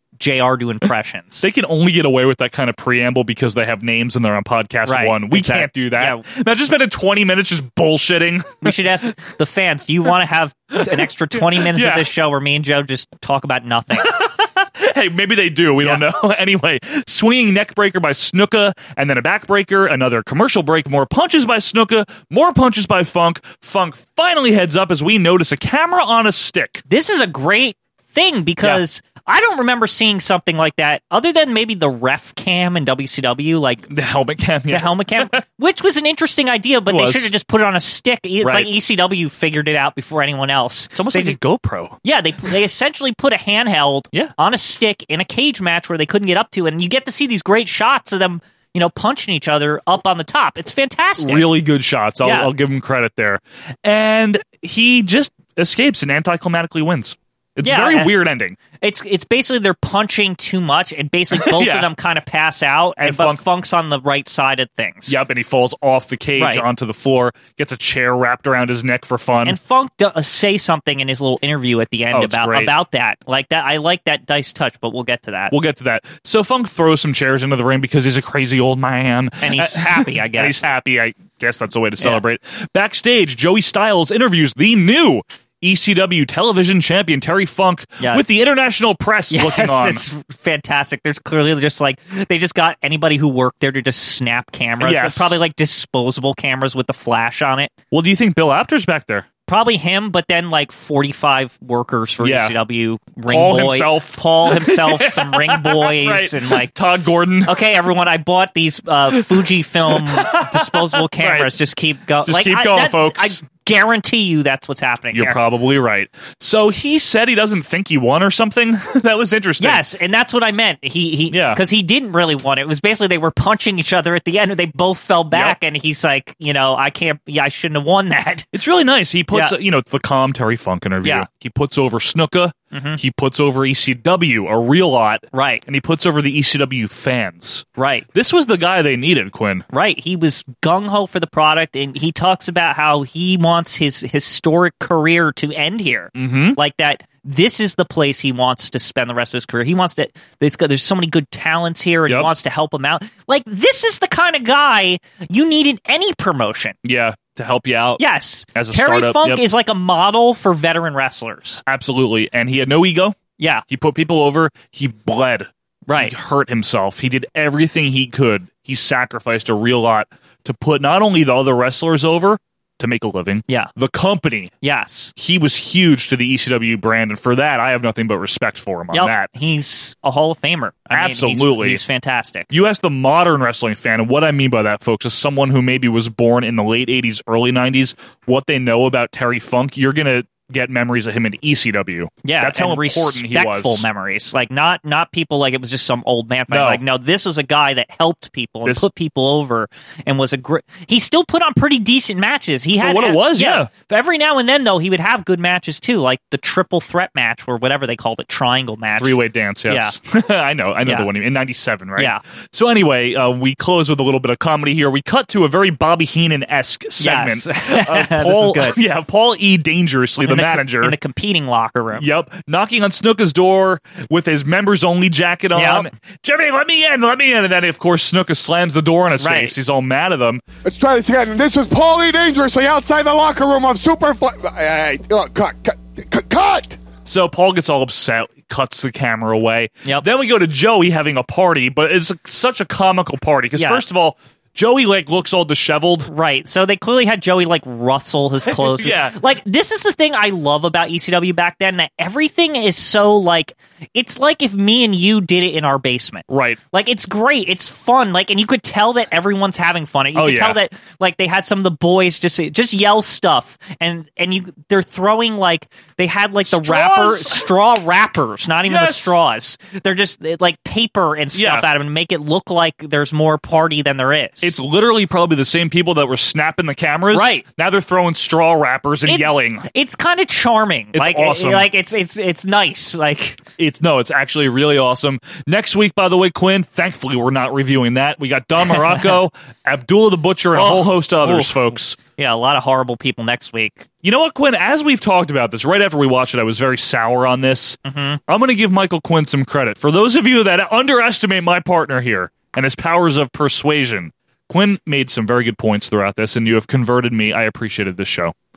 JR do impressions. they can only get away with that kind of preamble because they have names and they're on podcast Right, one. We exact- can't do that. yeah. Now just spending twenty minutes just bullshitting. We should ask the fans, do you want to have an extra 20 minutes Yeah. of this show where me and Joe just talk about nothing? hey, maybe they do. We don't know. anyway, swinging neck breaker by Snuka, and then a back breaker, another commercial break, more punches by Snuka, more punches by Funk. Funk finally heads up as we notice a camera on a stick. This is a great thing because I don't remember seeing something like that other than maybe the ref cam in WCW, like the helmet cam, the helmet cam, which was an interesting idea, but It they was. should have just put it on a stick. It's Right. like ECW figured it out before anyone else. It's almost like a GoPro. Yeah, they they essentially put a handheld on a stick in a cage match where they couldn't get up to, and you get to see these great shots of them, you know, punching each other up on the top. It's fantastic. Really good shots. I'll, Yeah. I'll give him credit there. And he just escapes and anticlimatically wins. It's Yeah, a very and- weird ending. It's it's basically they're punching too much, and basically both Yeah. of them kind of pass out, and, And but Funk- Funk's on the right side of things. Yep, and he falls off the cage Right. onto the floor, gets a chair wrapped around his neck for fun. And Funk do, uh, say something in his little interview at the end Oh, it's about great. about that, like that. I like that dice touch, but we'll get to that. We'll get to that. So Funk throws some chairs into the ring because he's a crazy old man, And he's happy, I And guess. he's happy. I guess that's a way to celebrate. Backstage, Joey Styles interviews the new ECW Television Champion Terry Funk Yeah. with the international press Yes, looking on. it's fantastic. There's clearly just like they just got anybody who worked there to just snap cameras. They're Yes. probably like disposable cameras with the flash on it. Well, do you think Bill Apter's back there? Probably him, but then like 45 workers for Yeah. ECW, ring Paul boy, himself. Paul himself, some ring boys, Right. and like Todd Gordon. Okay, everyone, I bought these uh, Fujifilm disposable cameras. Just keep going. Just keep going, folks. I guarantee you that's what's happening. You're here. probably right. So he said he doesn't think he won or something. that was interesting. Yes, and that's what I meant. He he Yeah. because he didn't really want it. It was basically they were punching each other at the end, and they both fell back. And he's like, you know, I can't. Yeah, I shouldn't have won that. It's really nice. He puts, uh, Yeah. you know, it's the calm Terry Funk interview. Yeah. Mm-hmm. He puts over Snuka. He puts over ECW a real lot. Right. And he puts over the ECW fans. Right. This was the guy they needed, Quinn. Right. He was gung ho for the product, and he talks about how he wants his historic career to end here. Mm-hmm. Like that. This is the place he wants to spend the rest of his career. He wants to. It's got, there's so many good talents here, and he wants to help him out. Like this is the kind of guy you need in any promotion. Yeah. To help you out. Yes, As a Terry startup. Funk Yep. is like a model for veteran wrestlers. Absolutely. And he had no ego. Yeah. He put people over. He bled. Right. He hurt himself. He did everything he could. He sacrificed a real lot to put not only the other wrestlers over to make a living, yeah. the company. Yes. He was huge to the ECW brand. And for that, I have nothing but respect for him on Yep. that. He's a Hall of Famer. I mean, he's- Absolutely. he's fantastic. You ask the modern wrestling fan, and what I mean by that, folks, is someone who maybe was born in the late 80s, early 90s, what they know about Terry Funk, you're going to get memories of him in ECW. Yeah, That's how and important he respectful was. memories, like not not people like it was just some old man. fight. No. Like no, this was a guy that helped people and This- put people over, and was a great. He still put on pretty decent matches. He For had what it was, yeah. But Every now and then though, he would have good matches too, like the triple threat match or whatever they called it, triangle match, Three way dance, yes. I know, I know Yeah. the one you- in 97, right? Yeah. So, anyway, uh, we close with a little bit of comedy here. We cut to a very Bobby Heenan esque segment Yes. of This is Paul, good. yeah, Paul E. Dangerously, the, In the co- manager. in the competing locker room. Yep. Knocking on Snooka's door with his members only jacket on. Yep. Jimmy, let me in, let me in. And then, of course, Snooka slams the door in his Right. face. He's all mad at them. Let's try this again. This is Paulie Dangerously outside the locker room of Superfly. Hey, look, cut, cut, cut, cut! So Paul gets all upset, cuts the camera away. Yep. Then we go to Joey having a party, but it's such a comical party because, Yeah. first of all, Joey like looks all disheveled. Right. So they clearly had Joey like rustle his clothes. Yeah. Like this is the thing I love about ECW back then that everything is so like it's like if me and you did it in our basement. Right. Like it's great. It's fun. Like and you could tell that everyone's having fun. You Oh, could yeah. tell that like they had some of the boys just just yell stuff and and you they're throwing like they had like the wrapper Straws. straw wrappers, not even the Yes. straws. They're just like paper and stuff Yeah. out of it and make it look like there's more party than there is. It's literally probably the same people that were snapping the cameras. Right. Now they're throwing straw wrappers and It's- yelling. It's kind of charming. It's like, awesome. Like it's it's it's nice. Like It's no, it's actually really awesome. Next week, by the way, Quinn, thankfully we're not reviewing that. We got Don Morocco, Abdullah the Butcher, and a Oh, whole host of others, oof. folks. yeah, a lot of horrible people next week. You know what, Quinn? As we've talked about this, right after we watched it, I was very sour on this. I'm going to give Michael Quinn some credit. For those of you that underestimate my partner here and his powers of persuasion, Quinn made some very good points throughout this, and you have converted me. I appreciated this show.